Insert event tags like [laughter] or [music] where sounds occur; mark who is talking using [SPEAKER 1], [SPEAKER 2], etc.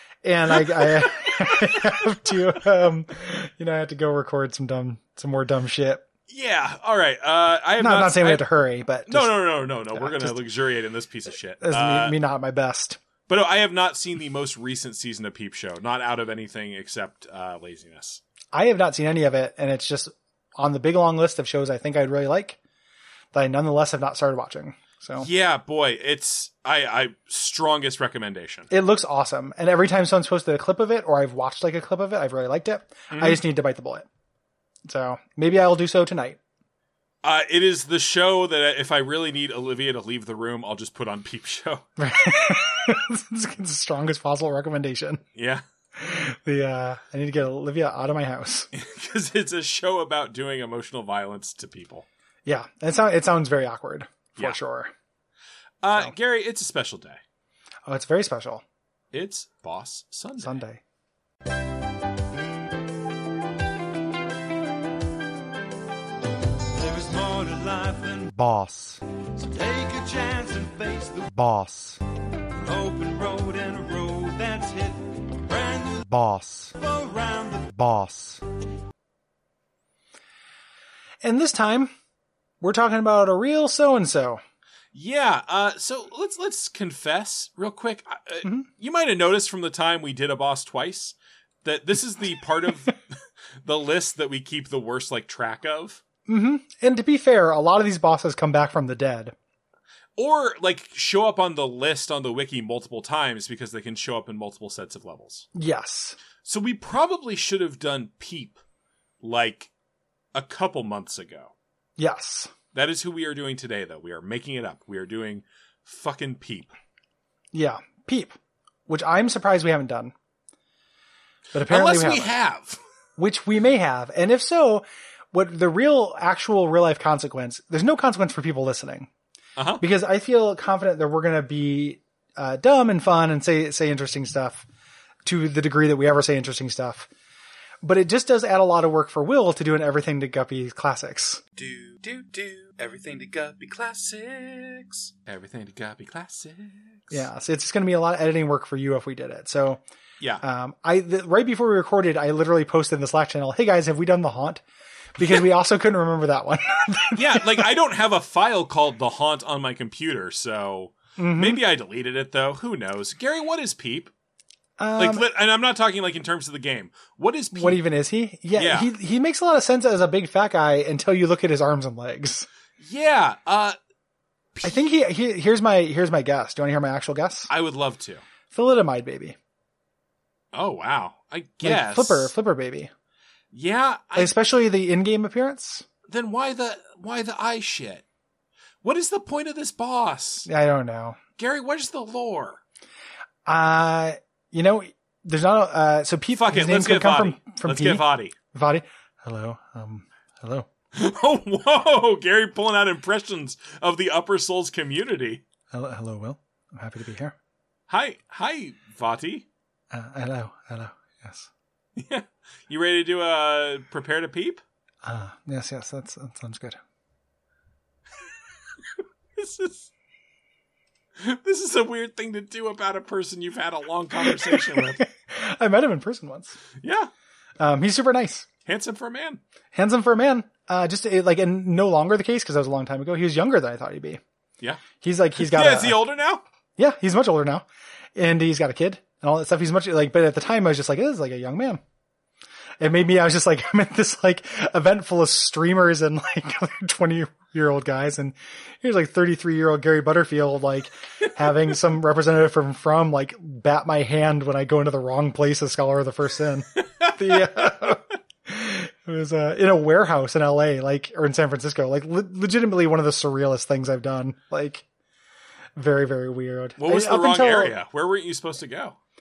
[SPEAKER 1] and I, I [laughs] have to, um, you know, I have to go record some dumb, some more dumb shit.
[SPEAKER 2] yeah. All right. Uh, I am
[SPEAKER 1] Not,
[SPEAKER 2] not,
[SPEAKER 1] not, saying we
[SPEAKER 2] I-
[SPEAKER 1] have to hurry, but
[SPEAKER 2] No,
[SPEAKER 1] just-
[SPEAKER 2] no, no, no, no. We're gonna
[SPEAKER 1] just-
[SPEAKER 2] luxuriate in this piece of shit.
[SPEAKER 1] that's
[SPEAKER 2] Uh,
[SPEAKER 1] me, me not at my best.
[SPEAKER 2] but I have not seen the most recent season of Peep Show. Not out of anything except uh, laziness.
[SPEAKER 1] I have not seen any of it, and it's just on the big long list of shows I think I'd really like that I nonetheless have not started watching. So
[SPEAKER 2] Yeah, boy, it's I, I strongest recommendation.
[SPEAKER 1] it looks awesome, and every time someone's posted a clip of it or I've watched like a clip of it, I've really liked it.
[SPEAKER 2] Mm-hmm.
[SPEAKER 1] I just need to bite the bullet. So maybe I'll do so tonight. [laughs]
[SPEAKER 2] Uh, it is the show that if I really need Olivia to leave the room, I'll just put on Peep Show. [laughs]
[SPEAKER 1] it's the strongest possible recommendation.
[SPEAKER 2] Yeah, [laughs]
[SPEAKER 1] The uh, I need to get Olivia out of my house.
[SPEAKER 2] because it's a show about doing emotional violence to people.
[SPEAKER 1] Yeah, it sounds it sounds very awkward for
[SPEAKER 2] Yeah.
[SPEAKER 1] sure.
[SPEAKER 2] Uh,
[SPEAKER 1] So.
[SPEAKER 2] Gary, it's a special day.
[SPEAKER 1] Oh, it's very special
[SPEAKER 2] It's Boss Sunday.
[SPEAKER 1] Sunday.
[SPEAKER 3] There is more to life than
[SPEAKER 4] Boss.
[SPEAKER 3] so take a chance and face the
[SPEAKER 4] Boss.
[SPEAKER 3] open road and a road that's hit. Brand new
[SPEAKER 4] Boss.
[SPEAKER 3] around the
[SPEAKER 4] Boss.
[SPEAKER 1] And this time, we're talking about a real so and so.
[SPEAKER 2] Yeah. Uh, so let's let's confess real quick. I- Uh,
[SPEAKER 1] Mhm.
[SPEAKER 2] You might have noticed from the time we did a boss twice that this is the part of
[SPEAKER 1] [laughs]
[SPEAKER 2] the list that we keep the worst like track of,
[SPEAKER 1] hmm And to be fair, a lot of these bosses come back from the dead.
[SPEAKER 2] or like show up on the list on the wiki multiple times because they can show up in multiple sets of levels.
[SPEAKER 1] Yes.
[SPEAKER 2] So we probably should have done peep like a couple months ago.
[SPEAKER 1] Yes.
[SPEAKER 2] That is who we are doing today, though. We are making it up. We are doing fucking peep.
[SPEAKER 1] Yeah. Peep, which I'm surprised we haven't done. But apparently
[SPEAKER 2] Unless we
[SPEAKER 1] haven't.
[SPEAKER 2] have.
[SPEAKER 1] which we may have. And if so, what the real actual real life consequence, there's no consequence for people listening.
[SPEAKER 2] Uh-huh.
[SPEAKER 1] Because I feel confident that we're going to be uh, dumb and fun and say say interesting stuff to the degree that we ever say interesting stuff. But it just does add a lot of work for Will to do an everything to Guppy classics.
[SPEAKER 3] do do do everything to Guppy classics.
[SPEAKER 2] Everything to Guppy Classics.
[SPEAKER 1] Yeah, so it's just going to be a lot of editing work for you if we did it. So
[SPEAKER 2] Yeah.
[SPEAKER 1] Um, I th- right before we recorded, I literally posted in the Slack channel, "Hey guys, have we done the haunt?" Because we also [laughs] couldn't remember that one.
[SPEAKER 2] [laughs] yeah, like I don't have a file called The Haunt on my computer, so
[SPEAKER 1] Mm-hmm.
[SPEAKER 2] maybe I deleted it though. Who knows? Gary, what is Peep?
[SPEAKER 1] Um,
[SPEAKER 2] Like lit- and I'm not talking like in terms of the game. What is Peep?
[SPEAKER 1] what even is he? Yeah,
[SPEAKER 2] Yeah.
[SPEAKER 1] he he makes a lot of sense as a big fat guy until you look at his arms and legs.
[SPEAKER 2] yeah, uh
[SPEAKER 1] I think he, he here's my here's my guess. Do you want to hear my actual guess?
[SPEAKER 2] I would love to.
[SPEAKER 1] Thalidomide baby,
[SPEAKER 2] Oh wow. I
[SPEAKER 1] Like,
[SPEAKER 2] guess.
[SPEAKER 1] flipper flipper baby,
[SPEAKER 2] Yeah, I,
[SPEAKER 1] especially the in game appearance.
[SPEAKER 2] then why the why the eye shit? What is the point of this boss?
[SPEAKER 1] I don't know.
[SPEAKER 2] Gary, where's the lore?
[SPEAKER 1] Uh you know, there's not. A, uh, so Pete,
[SPEAKER 2] Fuck
[SPEAKER 1] his
[SPEAKER 2] it,
[SPEAKER 1] name
[SPEAKER 2] let's
[SPEAKER 1] could
[SPEAKER 2] get
[SPEAKER 1] come
[SPEAKER 2] Vadi.
[SPEAKER 1] from from
[SPEAKER 2] let's
[SPEAKER 1] P.
[SPEAKER 2] get Vadi.
[SPEAKER 1] Vadi. Hello, um, hello.
[SPEAKER 2] [laughs] Oh, whoa! Gary pulling out impressions of the Upper Souls community.
[SPEAKER 1] Hello, hello, Will. I'm happy to be here.
[SPEAKER 2] Hi, hi, Vati. [laughs]
[SPEAKER 1] Uh, hello, hello. Yes.
[SPEAKER 2] You ready to do a prepare to peep? [laughs]
[SPEAKER 1] Uh, yes, yes. That's, that sounds good. [laughs]
[SPEAKER 2] This is this is a weird thing to do about a person you've had a long
[SPEAKER 1] [laughs]
[SPEAKER 2] conversation with.
[SPEAKER 1] I met him in person once.
[SPEAKER 2] Yeah,
[SPEAKER 1] Um, he's super nice,
[SPEAKER 2] handsome for a man.
[SPEAKER 1] handsome for a man. Uh, just uh, like, and no longer the case because that was a long time ago. He was younger than I thought he'd be.
[SPEAKER 2] Yeah,
[SPEAKER 1] He's like, he's got.
[SPEAKER 2] yeah.
[SPEAKER 1] a,
[SPEAKER 2] is he older now?
[SPEAKER 1] Yeah, he's much older now, and he's got a kid and all that stuff. He's much like, but at the time, I was just like, this is like a young man. It made me. I was just like, [laughs] I'm at this like event full of streamers and like [laughs] 20 year old guys, and here's like 33 year old Gary Butterfield,
[SPEAKER 2] [laughs]
[SPEAKER 1] like having some representative from from like bat my hand when I go into the wrong place as scholar of the first
[SPEAKER 2] [laughs]
[SPEAKER 1] sin. the, uh, [laughs] it was uh, in a warehouse in L.A. like or in San Francisco, like le- legitimately one of the surrealist things I've done. Like very very weird.
[SPEAKER 2] What was
[SPEAKER 1] I-
[SPEAKER 2] the
[SPEAKER 1] up
[SPEAKER 2] wrong
[SPEAKER 1] until-
[SPEAKER 2] area? Where weren't you supposed to go?